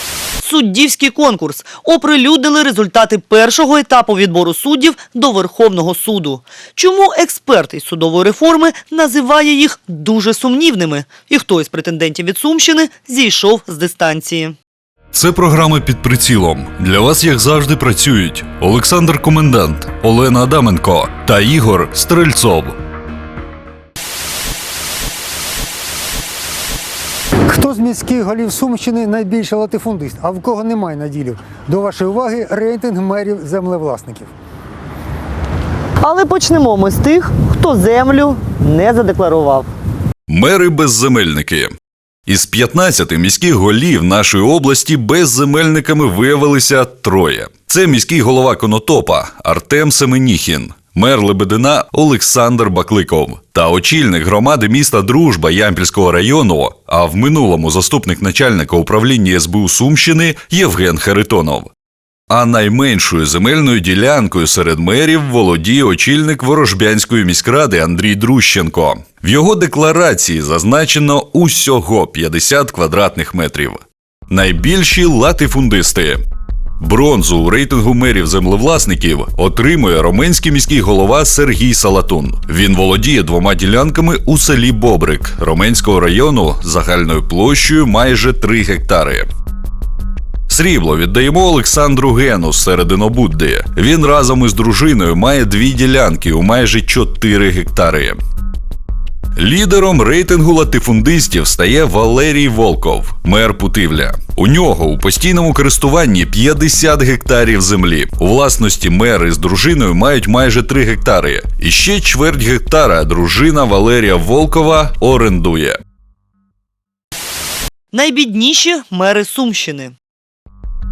Суддівський конкурс оприлюднили результати першого етапу відбору суддів до Верховного суду. Чому експерт із судової реформи називає їх дуже сумнівними? І хто із претендентів від Сумщини зійшов з дистанції? Це програма під прицілом. Для вас, як завжди, працюють Олександр Комендант, Олена Адаменко та Ігор Стрельцов. Хто з міських голів Сумщини найбільший латифундист, а в кого немає наділів? До вашої уваги рейтинг мерів землевласників. Але почнемо ми з тих, хто землю не задекларував. Мери-безземельники. Із 15 міських голів нашої області безземельниками виявилися троє. Це міський голова Конотопа Артем Семеніхін, мер Лебедина Олександр Бакликов та очільник громади міста Дружба Ямпільського району, а в минулому заступник начальника управління СБУ Сумщини Євген Харитонов. А найменшою земельною ділянкою серед мерів володіє очільник Ворожбянської міськради Андрій Друщенко. В його декларації зазначено усього 50 квадратних метрів. Найбільші латифундисти. Бронзу у рейтингу мерів землевласників отримує роменський міський голова Сергій Салатун. Він володіє двома ділянками у селі Бобрик Роменського району загальною площею майже 3 гектари. Срібло віддаємо Олександру Гену з Серединобудди. Він разом із дружиною має дві ділянки у майже 4 гектари. Лідером рейтингу латифундистів стає Валерій Волков, мер Путивля. У нього у постійному користуванні 50 гектарів землі. У власності мер із дружиною мають майже 3 гектари. І ще чверть гектара дружина Валерія Волкова орендує. Найбідніші мери Сумщини.